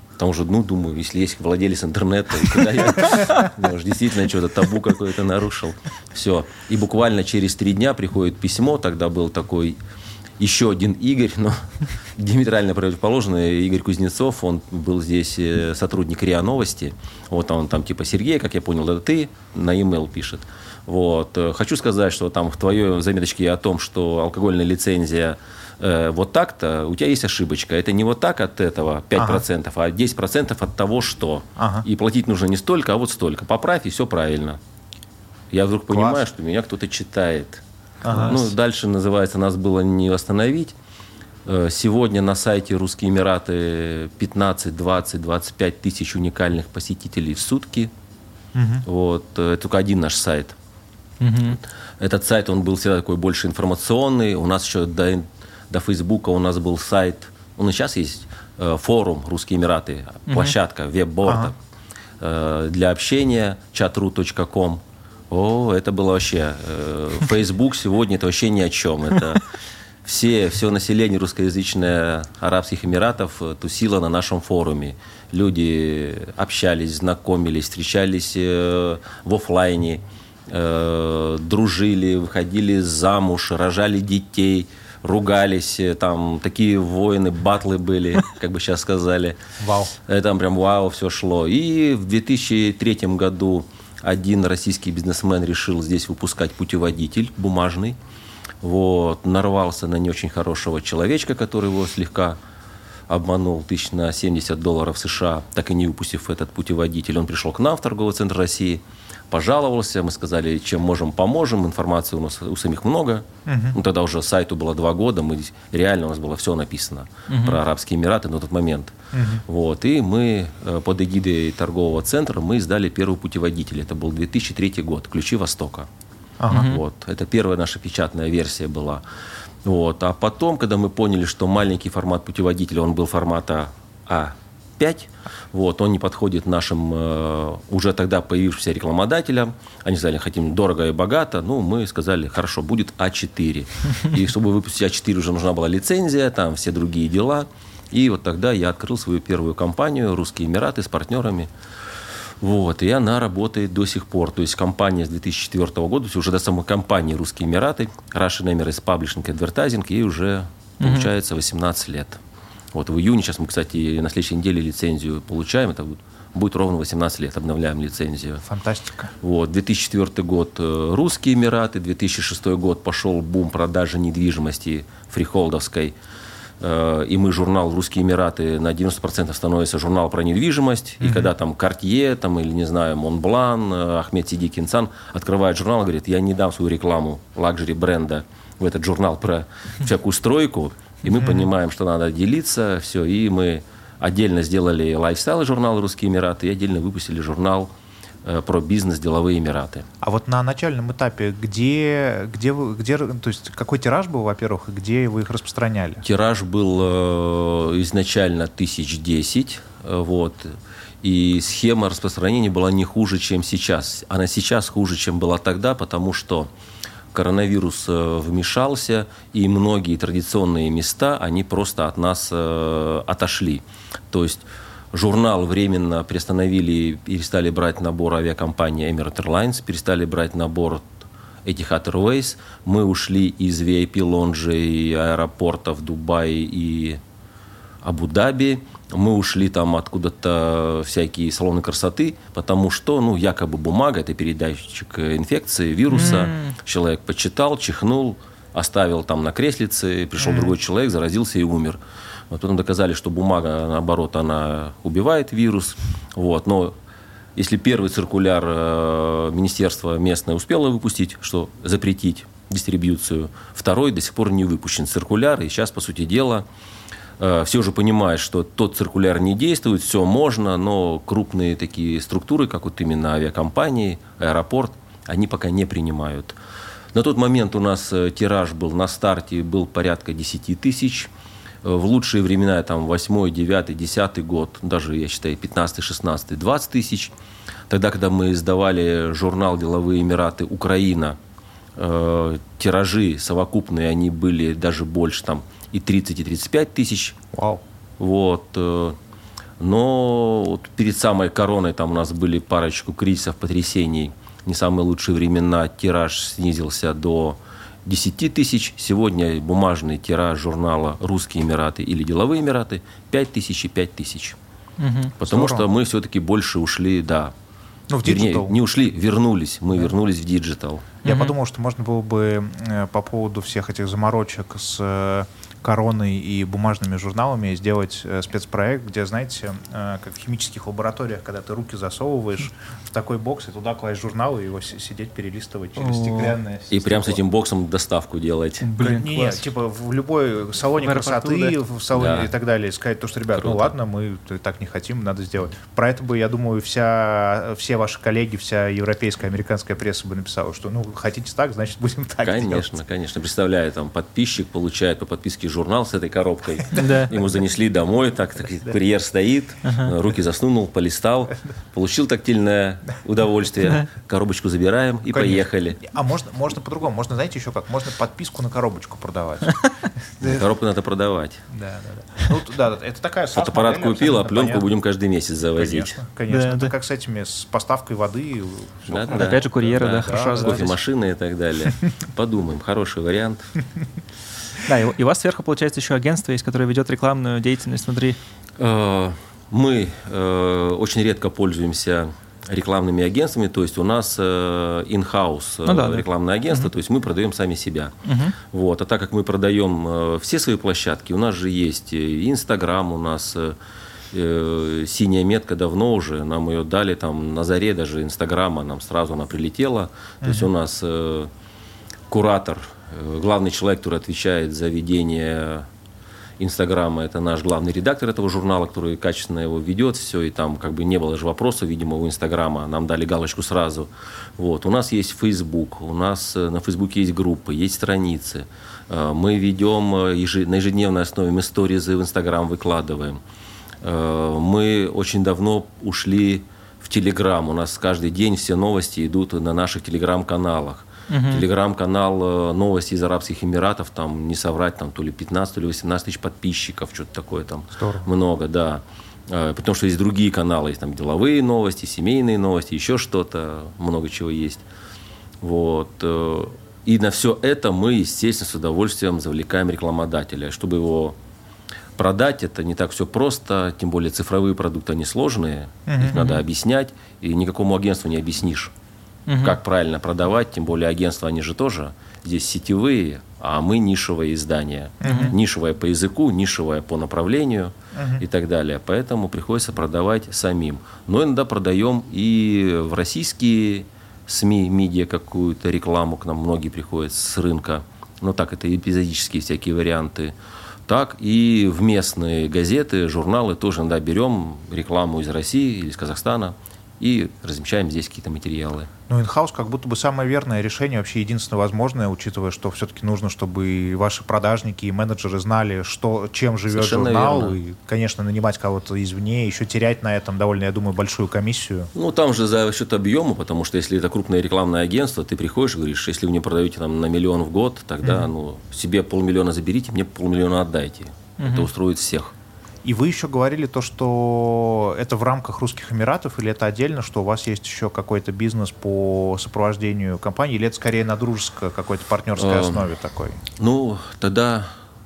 потому что, ну, думаю, если есть владелец интернета, куда я может, действительно что-то табу какое-то нарушил. Все. И буквально через три дня приходит письмо, тогда был такой еще один Игорь, но диаметрально противоположный, Игорь Кузнецов, он был здесь э, сотрудник РИА Новости, вот он там типа Сергей, как я понял, это ты, на e-mail пишет. Вот. Э, хочу сказать, что там в твоей заметочке о том, что алкогольная лицензия э, вот так-то, у тебя есть ошибочка. Это не вот так от этого 5%, ага. а 10% от того, что. Ага. И платить нужно не столько, а вот столько. Поправь, и все правильно. Я вдруг Класс. понимаю, что меня кто-то читает. Ага. Ну, дальше, называется, нас было не восстановить. Э, сегодня на сайте Русские Эмираты 15, 20, 25 тысяч уникальных посетителей в сутки. Угу. Вот. Э, это только один наш сайт. Угу. Этот сайт, он был всегда такой больше информационный. У нас еще до до Фейсбука у нас был сайт, он и сейчас есть, э, форум «Русские Эмираты», площадка, веб-борд ага. э, для общения, chatru.com. О, это было вообще... Э, Facebook сегодня это вообще ни о чем. Это все, все население русскоязычное Арабских Эмиратов э, тусило на нашем форуме. Люди общались, знакомились, встречались э, в офлайне, э, дружили, выходили замуж, рожали детей, ругались, э, там такие воины, батлы были, как бы сейчас сказали. Вау. Это прям вау, все шло. И в 2003 году один российский бизнесмен решил здесь выпускать путеводитель бумажный. Вот, нарвался на не очень хорошего человечка, который его слегка обманул тысяч на 70 долларов США, так и не выпустив этот путеводитель. Он пришел к нам в торговый центр России, пожаловался, мы сказали, чем можем, поможем. Информации у нас у самих много. Угу. Ну, тогда уже сайту было два года, мы, реально у нас было все написано угу. про Арабские Эмираты на тот момент. Угу. Вот, и мы э, под эгидой торгового центра мы издали первый путеводитель. Это был 2003 год, «Ключи Востока». Ага. Вот. Это первая наша печатная версия была. Вот. А потом, когда мы поняли, что маленький формат путеводителя, он был формата А5, вот, он не подходит нашим э, уже тогда появившимся рекламодателям. Они сказали, хотим дорого и богато. Ну, мы сказали, хорошо, будет А4. И чтобы выпустить А4, уже нужна была лицензия, там все другие дела. И вот тогда я открыл свою первую компанию «Русские Эмираты» с партнерами. Вот, и она работает до сих пор. То есть компания с 2004 года, то есть уже до самой компании «Русские Эмираты», Russian Emirates Publishing Advertising, ей уже, получается, 18 лет. Вот в июне, сейчас мы, кстати, на следующей неделе лицензию получаем, это будет, будет ровно 18 лет, обновляем лицензию. Фантастика. Вот, 2004 год э, «Русские Эмираты», 2006 год пошел бум продажи недвижимости фрихолдовской, Э, и мы журнал «Русские Эмираты» на 90% становится журнал про недвижимость. Mm-hmm. И когда там Картье, там, или, не знаю, Монблан, э, Ахмед Сиди Кинсан открывает журнал и говорит, я не дам свою рекламу лакжери бренда в этот журнал про всякую стройку. И мы mm-hmm. понимаем, что надо делиться, все. И мы отдельно сделали лайфстайл журнал «Русские Эмираты» и отдельно выпустили журнал Э, про бизнес, деловые Эмираты. А вот на начальном этапе, где, где, вы, где, то есть какой тираж был, во-первых, и где вы их распространяли? Тираж был э, изначально тысяч десять, э, вот, и схема распространения была не хуже, чем сейчас. Она сейчас хуже, чем была тогда, потому что коронавирус вмешался, и многие традиционные места, они просто от нас отошли. То есть Журнал временно приостановили, перестали брать набор авиакомпании Emirates Airlines, перестали брать набор Etihad Airways. Мы ушли из VIP-лонжей аэропортов Дубая и Абу-Даби. Мы ушли там откуда-то всякие салоны красоты, потому что, ну, якобы бумага – это передатчик инфекции, вируса. Mm. Человек почитал, чихнул, оставил там на креслице, пришел mm. другой человек, заразился и умер. Вот потом доказали, что бумага, наоборот, она убивает вирус. Вот. Но если первый циркуляр э, министерства местное успело выпустить, что запретить дистрибьюцию, второй до сих пор не выпущен циркуляр, и сейчас, по сути дела, э, все уже понимают, что тот циркуляр не действует, все можно, но крупные такие структуры, как вот именно авиакомпании, аэропорт, они пока не принимают. На тот момент у нас э, тираж был на старте был порядка 10 тысяч в лучшие времена, там, 8, 9, 10 год, даже, я считаю, 15, 16, 20 тысяч. Тогда, когда мы издавали журнал «Деловые Эмираты Украина», э, тиражи совокупные, они были даже больше, там, и 30, и 35 тысяч. Вау. Вот. Э, но вот перед самой короной там у нас были парочку кризисов, потрясений. Не самые лучшие времена. Тираж снизился до 10 тысяч. Сегодня бумажный тираж журнала «Русские Эмираты» или «Деловые Эмираты» 5 тысяч и 5 тысяч. Угу, Потому здорово. что мы все-таки больше ушли, да. Ну, в Вернее, не ушли, вернулись. Мы да. вернулись в диджитал. Я угу. подумал, что можно было бы э, по поводу всех этих заморочек с э, короной и бумажными журналами сделать э, спецпроект, где, знаете, э, как в химических лабораториях, когда ты руки засовываешь в такой бокс и туда класть журнал и его сидеть перелистывать через стеклянное. И прям с этим боксом доставку делать. Блин, не, не, типа в любой салоне в красоты, да. в салоне да. и так далее, сказать то, что, ребят, ну Круто. ну ладно, мы так не хотим, надо сделать. Про это бы, я думаю, вся, все ваши коллеги, вся европейская, американская пресса бы написала, что ну хотите так, значит будем так Конечно, делать. конечно. Представляю, там подписчик получает по подписке журнал журнал с этой коробкой. Ему занесли домой, так, так курьер стоит, руки засунул, полистал, получил тактильное удовольствие, коробочку забираем и поехали. А можно, можно по-другому, можно, знаете, еще как, можно подписку на коробочку продавать. Коробку надо продавать. Да, да, да. Ну, да, это такая Фотоаппарат купил, а пленку будем каждый месяц завозить. Конечно, это как с этими, с поставкой воды. Опять же, курьеры, да, хорошо. Кофемашины и так далее. Подумаем, хороший вариант. Да, и у вас сверху, получается, еще агентство есть, которое ведет рекламную деятельность внутри. Э, мы э, очень редко пользуемся рекламными агентствами, то есть у нас in-house э, ну, да, рекламное да. агентство, угу. то есть мы продаем сами себя. Угу. Вот. А так как мы продаем все свои площадки, у нас же есть Инстаграм, у нас синяя метка давно уже, нам ее дали там на заре даже Инстаграма, нам сразу она прилетела. То угу. есть у нас куратор главный человек, который отвечает за ведение Инстаграма, это наш главный редактор этого журнала, который качественно его ведет, все, и там как бы не было же вопроса, видимо, у Инстаграма, нам дали галочку сразу. Вот. У нас есть Фейсбук, у нас э, на Фейсбуке есть группы, есть страницы. Э, мы ведем на ежедневной основе, мы сторизы в Инстаграм выкладываем. Мы очень давно ушли в Телеграм, у нас каждый день все новости идут на наших Телеграм-каналах. Угу. Телеграм-канал э, новости из Арабских Эмиратов, там, не соврать, там то ли 15, то ли 18 тысяч подписчиков, что-то такое там. Здорово. Много, да. Э, потому что есть другие каналы, есть там деловые новости, семейные новости, еще что-то, много чего есть. Вот. Э, и на все это мы, естественно, с удовольствием завлекаем рекламодателя, чтобы его продать это не так все просто, тем более цифровые продукты, они сложные, uh их надо объяснять, и никакому агентству не объяснишь угу. как правильно продавать, тем более агентства, они же тоже здесь сетевые, а мы нишевое издание. Угу. Нишевое по языку, нишевое по направлению угу. и так далее. Поэтому приходится продавать самим. Но иногда продаем и в российские СМИ, медиа какую-то рекламу к нам многие приходят с рынка. Но так это эпизодические всякие варианты. Так и в местные газеты, журналы тоже иногда берем рекламу из России или из Казахстана и размещаем здесь какие-то материалы. Ну, инхаус как будто бы самое верное решение, вообще единственное возможное, учитывая, что все-таки нужно, чтобы и ваши продажники и менеджеры знали, что, чем живет Совершенно журнал, верно. и, конечно, нанимать кого-то извне, еще терять на этом довольно, я думаю, большую комиссию. Ну, там же за счет объема, потому что если это крупное рекламное агентство, ты приходишь и говоришь, если вы мне продаете там, на миллион в год, тогда mm-hmm. ну, себе полмиллиона заберите, мне полмиллиона отдайте. Mm-hmm. Это устроит всех. И вы еще говорили то, что это в рамках Русских Эмиратов или это отдельно, что у вас есть еще какой-то бизнес по сопровождению компании, или это скорее на дружеской какой-то партнерской эм, основе такой? Ну, тогда